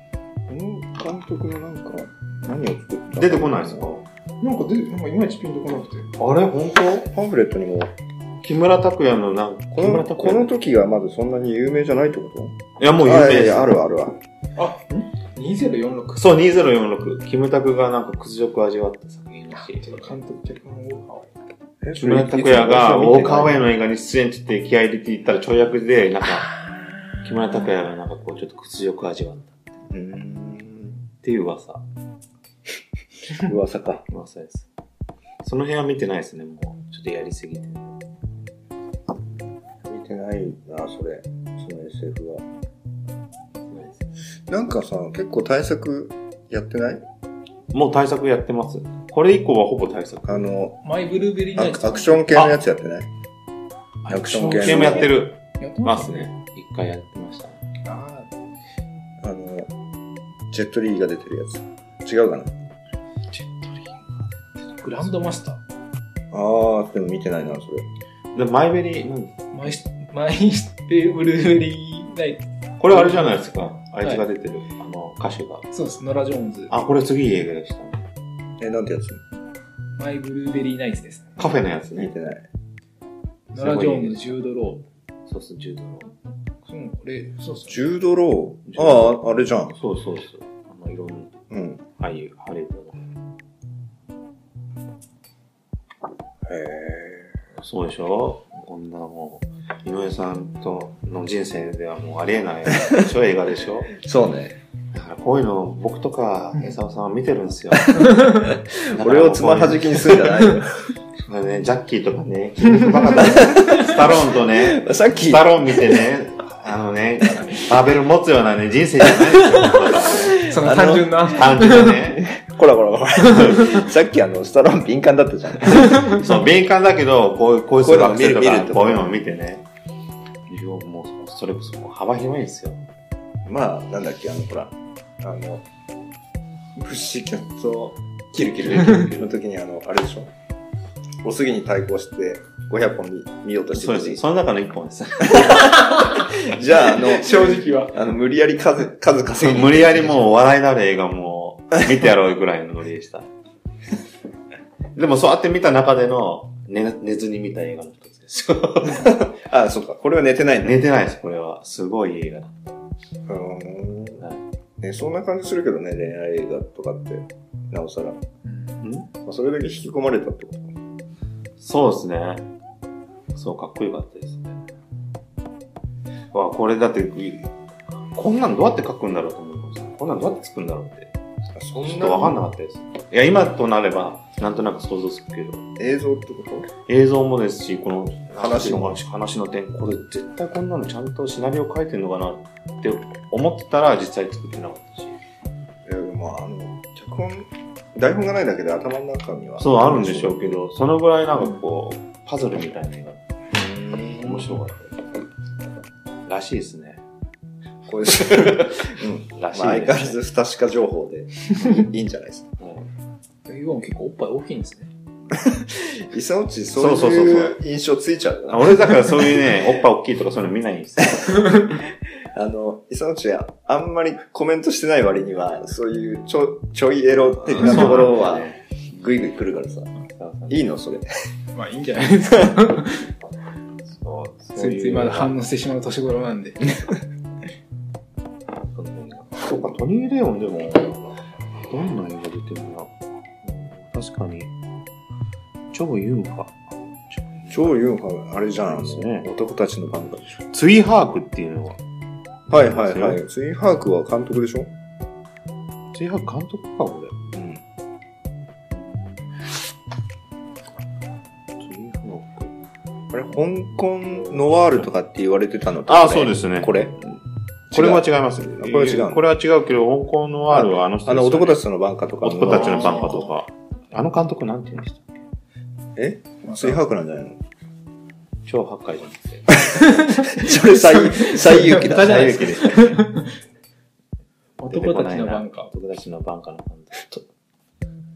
の監督のなんか、何を作ったう。出てこないですかなんか出て、なんかいまいちピンとこなくて。あれ本当パンフレットにも、木村拓哉のなんか、こ木村の、拓こ哉の時がまずそんなに有名じゃないってこいや、もとう有あ名いやいです。やあるわあるわ。あ、ん ?2046。そう、2046。キムタクがなんか屈辱を味わった作品らしい。監督、脚本、ウォーカーを。え木村拓哉が、それ大いつ川への映画に出演って気合い入れていったら、跳躍で、なんか、木村拓哉がなんかこう、ちょっと屈辱を味わったっうーん。ていう噂。噂か。噂です。その辺は見てないですね、もう。ちょっとやりすぎて。見てないな、それ。その SF は。なんかさ、結構対策やってないもう対策やってます。これ以降はほぼ対策。あの、マイブルーベリーアナイクツ。アクション系のやつやってないアクション系ゲームやって。る。やってまますすね。ね。一回やってました、ね。あーあの、ジェットリーが出てるやつ。違うかなグランドマスター。あー、でも見てないな、それ。で、マイベリー、なんマイス、マイブルーベリーナイこれあれじゃないですか。あいつが出てる、あの、歌手が。ツ。そうです、ノラ・ジョーンズ。あ、これすげえいい映画でしたね。え、なんてやつマイブルーベリーナイツですね。カフェのやつ見ね。てない。ノラ・ジョーンズ、ジュード・ロそうそう、10ドー。うん、これ、そうそう。 10ドロー。ああ、あれじゃんル。。そうそうそう。あの、いろんうん。な、ああいう、ハリウッドの。そうでしょこんなもう、井上さんとの人生ではもうありえない、超映画でしょそうね。だからこういうの僕とか、江沢さんは見てるんですよ。俺をつまはじきにするんじゃないよ。だからね、ジャッキーとかね、キングバカだねスタローンとね、 さっきス、タローン見てね、あのね、バーベル持つようなね、人生じゃないですよ。その単純な。単純にね。こらこらこら。 さっきあの、スタローン敏感だったじゃん。そう、敏感だけど、こういう、こういう姿を見るとこういうの見るか見、るとこういうのを見てね。いやもう、それこそもう幅広いんですよ。まあ、なんだっけ、あの、ほら、あの、不思議な、そう、キルキルの時にあの、あれでしょおすぎに対抗して500本見見ようとしてそうるです。時その中の一本です。じゃあ、あの、 正直は。あの、無理やり数、数稼ぎに無理やりもう笑いのある映画も見てやろうぐらいのノリでした。でもそうやって見た中での寝寝ずに見た映画の一つです。あ、そうか。これは寝てないね。寝てないです、これは。すごいいい映画だ。うーん。ね、そんな感じするけどね、恋愛映画とかって、なおさら。まあ、それだけ引き込まれたってことそうですね。そう、かっこよかったですね。わ、これだって、こんなんどうやって書くんだろうと思いました。こんなんどうやって作るんだろうって。あそちょっんとわかんななかったです。いや、今となれば、なんとなく想像するけど。映像ってこと映像もですし、この話も話話の点、これ絶対こんなのちゃんとシナリオ書いてんのかなって思ってたら実際作ってなかったし。えー、まあ、あの、脚本、台本がないだけで頭の中には。そう、あるんでしょうけど、そのぐらいなんかこう、パズルみたいなのが面白かった。らしいですね。これ、 うん。らまあ、しい相変わらです、ずね。不確か情報 でいいんじゃないですか。うんユゴン結構おっぱい大きいんですね。いさおち、そそうそううそうそういう印象ついちゃうよな。俺だからそういうね、おっぱい大きいとかそういうの見ないんですよ。あの、いさおちはあんまりコメントしてない割には、そういうちょちょいエロ的なところは、ぐいぐい来るからさ。いいのそれ。まあいいんじゃないですか。そう、そつういいうついまだ反応してしまう年頃なんで。そうか、トニー・レオンでも、どんな映画出てるのかな確かに、超ユンファ。超ユンファ、あれじゃん、あそうですねの男たちの番組でしょ。ツイ・ハークっていうのは、はいはいはい。ツインハークは監督でしょツイ・ハーク監督か、これ。うん。ツイ・ハーク。あれ、香港ノワールとかって言われてたのとか、ああ、そうですね。これこれは違う違います。これは違うこれは違うけど、香港のワールはあの人あの、男たち。ちの番家とか。男たちのパンパとか。あの監督なんて言うんでしたえまツインハークなんじゃないの 超破壊じゃなく て。それ、最、最勇気だ。じゃないですか。男たちの番か。男たちのバンカーの監督。